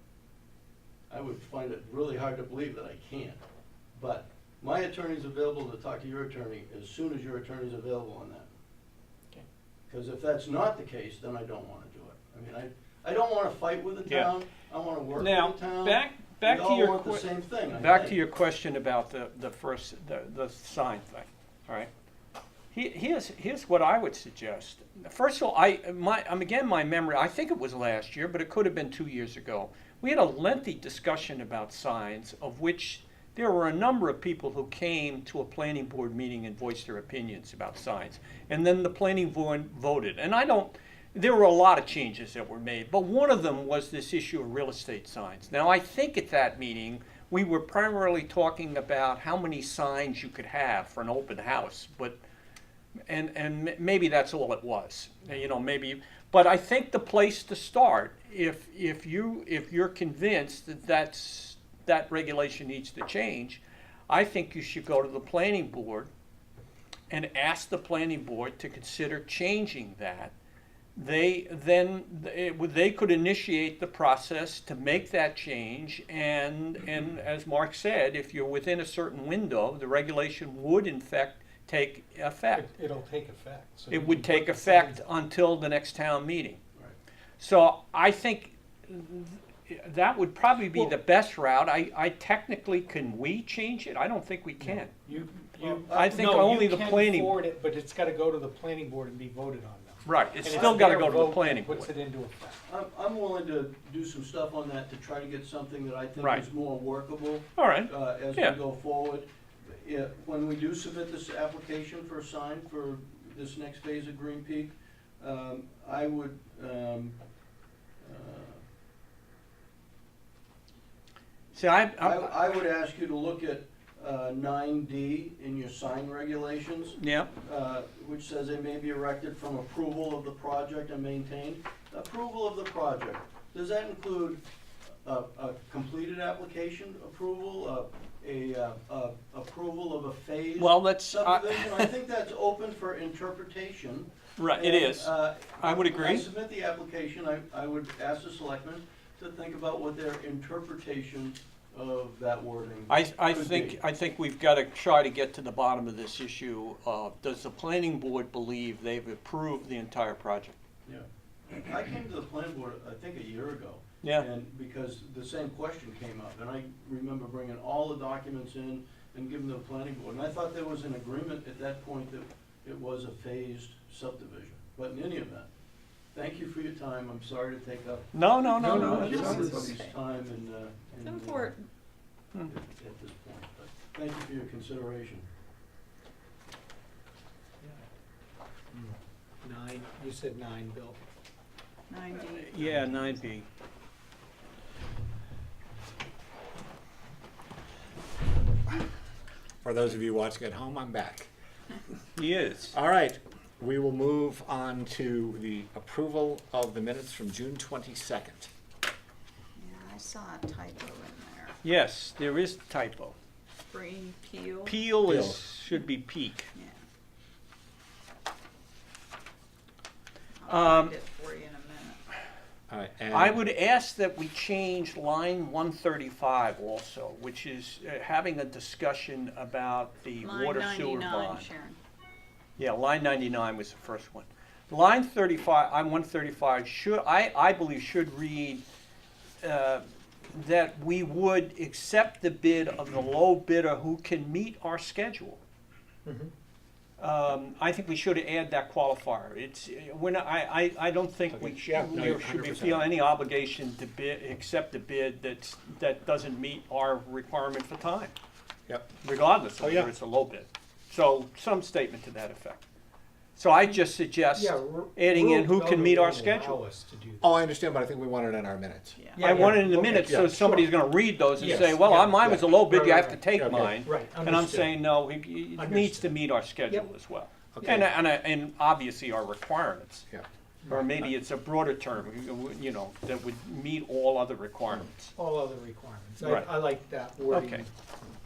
I would find it really hard to believe that I can't, but my attorney's available to talk to your attorney as soon as your attorney's available on that. Okay. Cause if that's not the case, then I don't wanna do it. I mean, I, I don't wanna fight with the Yeah. town, I wanna work with the Now, town. back, back to We all your, want the que- same thing, I back think. to your question about the, the first, the, the sign thing, all right? He- Here's, here's what I would suggest. First of all, I, my, um, again, my memory, I think it was last year, but it could have been two years ago. We had a lengthy discussion about signs, of which there were a number of people who came to a planning board meeting and voiced their opinions about signs. And then the planning board voted. And I don't, there were a lot of changes that were made, but one of them was this issue of real estate signs. Now, I think at that meeting, we were primarily talking about how many signs you could have for an open house, but and and m- maybe that's all it was. You know, maybe. But I think the place to start, if if you if you're convinced that that's that regulation needs to change, I think you should go to the planning board and ask the planning board to consider changing that. They then it, would- they could initiate the process to make that change, and and as Mark said, if you're within a certain window, the regulation would in fact take effect It- It'll take effect. so you it would can take put the signs effect until the next town meeting. Right. So I think th- that would probably be the Well- best route. I, I technically, can we change it? I don't think we can. You, Well, you. I think no, you only the can planning- forward it, But it's gotta go to the planning board and be voted on now. Right, it's And still gotta their go to the vote planning that board. Puts it into effect. I'm, I'm willing to do some stuff on that to try to get something that I think Right. is more workable, All right, uh, as we Yeah. go forward. Yeah, when we do submit this application for a sign for this next phase of Green Peak, um, I would, um, uh, see, I, I, I, I would ask you to look at, uh, nine D in your sign regulations. yeah, uh, which says they may be erected from approval of the project and maintained. Approval of the project, does that include a, a completed application approval, a, a, uh, a approval of a phase? well, uh, that's, Subdivision, I I, think that's open for interpretation. right, it And, is. uh, I would When I agree. submit the application, I, I would ask the selectmen to think about what their interpretation of that wording. I, I could think, be. I think we've got to try to get to the bottom of this issue of, does the planning board believe they've approved the entire project? Yeah. I came to the planning board, I think, a year ago. Yeah. And because the same question came up, and I remember bringing all the documents in and giving them to the planning board. And I thought there was an agreement at that point that it was a phased subdivision. But in any event, thank you for your time. I'm sorry to take up No, no, no, No, no, no. it's it's- all right. everybody's time and, uh. and, It's uh, important. At at this point, but thank you for your consideration. Nine, you said nine, Bill. Nine D. Yeah, nine B. For those of you watching at home, I'm back. He is. All right, we will move on to the approval of the minutes from June twenty-second. Yeah, I saw a typo in there. Yes, there is typo. Green peel. Peel Peel. is, should be peak. Yeah. I'll Um, find it for you in a All right, I and would ask that we change line one thirty-five also, which is uh, having a discussion about the minute. water sewer Line ninety-nine, bond. Sharon. Yeah, line ninety-nine was the first one. Line thirty-five, I'm one thirty-five, should, I, I believe should read, uh, that we would accept the bid of the low bidder who can meet our schedule. Mm-hmm. Um, I think we should add that qualifier. It's, we're not, I, I, I don't think we Okay, should, yeah, no, we you're should be 100%. feel any obligation to bid, accept a bid that's, that doesn't meet our requirement for time. Yep. Regardless of Oh, yeah. whether it's a low bid. So some statement to that effect. So I just suggest Yeah, ru- adding in rule who can doesn't meet our allow schedule. us to do that. oh, I understand, but I think we want it in our minutes. Yeah. I yeah, want it in the okay, minutes, yeah, so somebody's gonna read those and Yes, say, well, yeah, mine was a yeah. low bid, Right, you right, have to right. take Yeah, okay. mine. Oh, Right, And I'm understood. saying, no, it- it needs to Understood. meet our schedule Yep. as well. Okay. And, and, and obviously our requirements. Yeah. Mm-hmm. Or maybe it's a broader term, you know, that would meet all other requirements. All other requirements. I, Right. I like that wording Okay.